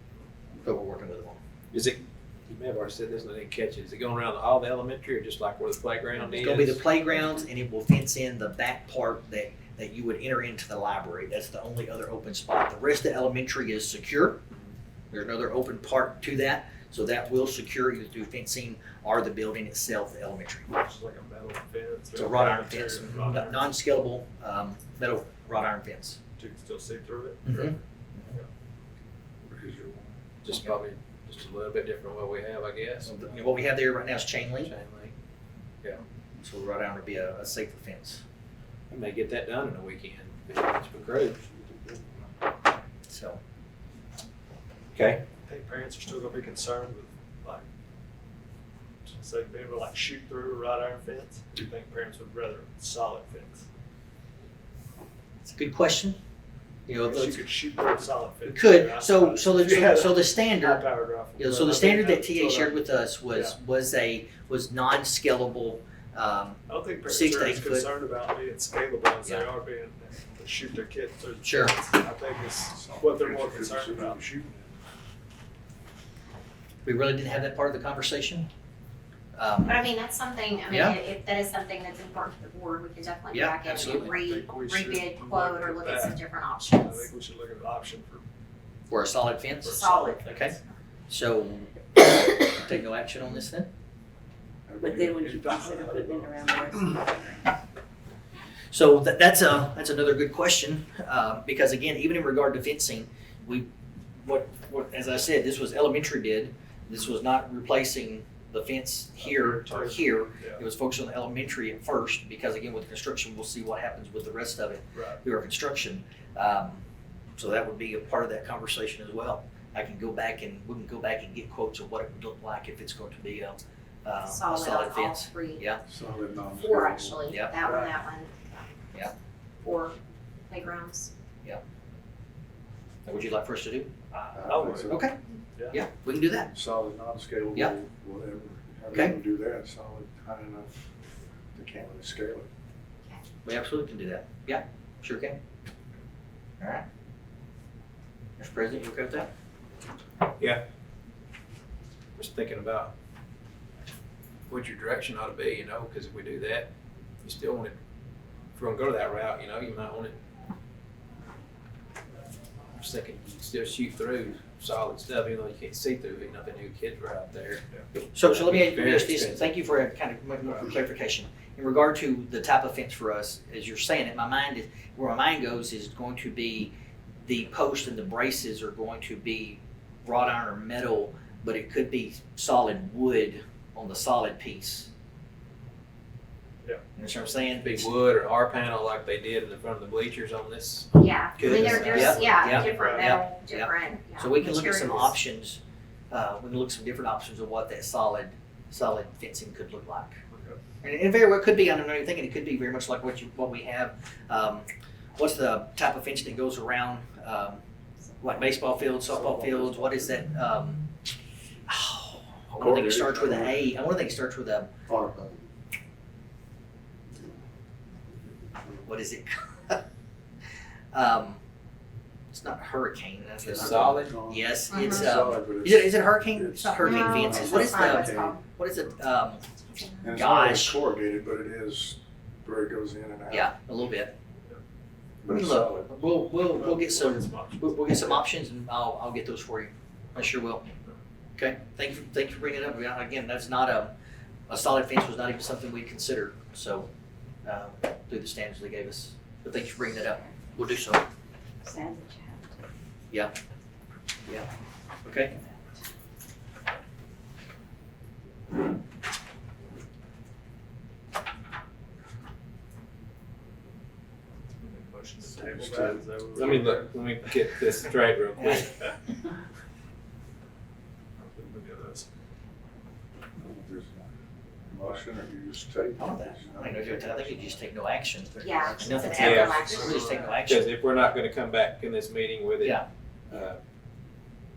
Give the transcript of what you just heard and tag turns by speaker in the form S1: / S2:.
S1: But we're working with them on.
S2: Is it, you may have already said this and I didn't catch it. Is it going around all the elementary or just like where the playground is?
S1: It's gonna be the playgrounds and it will fence in the back part that, that you would enter into the library. That's the only other open spot. The rest of elementary is secure. There's another open part to that, so that will secure you through fencing or the building itself, the elementary.
S3: It's like a metal fence.
S1: It's a wrought iron fence, n- non-scalable, um, metal wrought iron fence.
S3: You can still see through it.
S1: Mhm.
S2: Just probably just a little bit different than what we have, I guess.
S1: So the- you know, what we have there right now is chain link,
S2: Chain link.
S1: so wrought iron would be a, a safer fence.
S2: We may get that done in a weekend. if It's been great.
S1: So,
S2: Okay.
S3: I think parents are still gonna be concerned with like, say, being able to like shoot through a wrought iron fence. I think parents would rather a solid fence.
S1: it's a good question. You know,
S3: Because
S1: it's-
S3: You could shoot through a solid fence.
S1: we could, so, so the,
S3: Yeah,
S1: so- so the standard
S3: High-powered rifle.
S1: Yeah, so
S3: I
S1: the
S3: mean,
S1: standard that
S3: that's
S1: TA
S3: what I-
S1: shared with us was, was a, was non-scalable, um,
S3: I don't think
S1: six
S3: parents
S1: to
S3: are
S1: eight
S3: as
S1: foot.
S3: concerned about being scalable as they
S1: Yeah.
S3: are being, uh, to shoot their kids through. the
S1: Sure.
S3: fence. I think it's what they're more concerned about.
S1: we really didn't have that part of the conversation. Um,
S4: But I mean, that's something, I mean,
S1: Yeah.
S4: if that is something that's important to the board, we can definitely
S1: Yeah,
S4: go back in
S1: absolutely.
S4: and re,
S3: Think we should
S4: rebid
S3: look
S4: quote
S3: at
S4: or look at some
S3: that.
S4: different
S3: I
S4: options.
S3: think we should look at an option for.
S1: for a solid
S3: for a
S1: fence,
S4: Solid.
S1: okay? So, take no action on this then?
S5: But then would you consider putting it around the rest of the
S1: So that, that's a, that's another good question, uh, because again, even in regard to fencing, we, what, what, as I said, this was elementary bid. This was not replacing the fence here or here. It
S3: Yeah,
S1: was focused on the elementary at first, because again, with the construction, we'll see what happens with the rest of it
S3: right.
S1: through our construction. Um, so that would be a part of that conversation as well. I can go back and, we can go back and get quotes of what it would look like if it's going to be a, uh, a
S4: Solid on
S1: solid
S4: all
S1: fence.
S4: three,
S1: Yeah.
S6: Solid non-scalable.
S4: four actually,
S1: Yeah.
S4: that one,
S3: Right.
S4: that one.
S1: Yeah.
S4: Four playgrounds.
S1: That Would you like for us to do?
S3: I would.
S1: Okay.
S3: Yeah.
S1: Yeah, we can do that.
S6: Solid non-scalable,
S1: Yeah.
S6: whatever. How
S1: Okay.
S6: do you do that? Solid high enough, they can't really scale it.
S1: We absolutely can do that. Yeah, sure can. All right. Mr. President, you okay with that?
S2: Just thinking about what your direction ought to be, you know, because if we do that, you still want it, if we're gonna go to that route, you know, you might want it. I'm just thinking, you can still shoot through solid stuff, even though you can't see through it, nothing new kids were out there.
S1: So, so let me
S2: That'd be very
S1: ask this,
S2: expensive.
S1: thank you for uh, kind of much more for clarification. In regard to the type of fence for us, as you're saying it, my mind is, where my mind goes is going to be the post and the braces are going to be wrought iron or metal, but it could be solid wood on the solid piece. You
S3: Yeah.
S1: know what I'm saying?
S2: It'd be wood or R panel like they did in the front of the bleachers on this.
S4: Yeah, I mean,
S2: Good.
S4: there,
S1: Yeah.
S4: there's,
S1: Yeah.
S4: yeah, different
S1: Yeah.
S4: metal, different, yeah.
S1: So we can look at some
S4: materials.
S1: options, uh, we can look at some different options of what that solid, solid fencing could look like.
S3: Okay.
S1: And it very well could be, I don't know, you're thinking it could be very much like what you, what we have, um, what's the type of fence that goes around, um, like baseball fields, softball fields, what is that, um, oh, I wanna think it starts with an A, I wanna think it starts with a,
S6: Or, uh,
S1: what is it? Um, it's not hurricane, that's.
S2: It's
S1: not-
S2: solid.
S6: non-
S1: Yes, it's, um,
S6: solid, but
S1: is it, is it hurricane, it's not
S6: it's-
S1: hurricane
S4: Uh-huh. No,
S1: fences, what is
S4: that's not Um, what
S1: the,
S4: it's called.
S1: what is it, um,
S6: And it's not really
S1: Gosh.
S6: corrugated, but it is where it goes in and out.
S1: Yeah, a little bit.
S6: But it's
S1: Look,
S6: solid.
S1: We'll, we'll, we'll get some,
S3: options.
S1: we'll, we'll get some options and I'll, I'll get those for you. I sure will. Okay, thank you, thank you for bringing it up. Yeah, Again, that's not a, a solid fence was not even something we considered, so, um, through the standards they gave us. But thank you for bringing that up. We'll do so.
S5: Sad that you have to.
S1: Okay.
S3: Motion to table
S6: Just
S3: that,
S6: to-
S3: is that what we're-
S2: Let me look, let me get this straight real quick.
S3: Maybe others.
S6: I don't know if there's a Motion or you just take.
S1: I want that. I think you I think you just take no action.
S4: Yeah, it's
S1: Nothing
S4: an
S1: happened.
S2: Yeah.
S4: action.
S1: We just take no action.
S2: Because if we're not gonna come back in this meeting with it.
S1: Yeah.
S2: uh,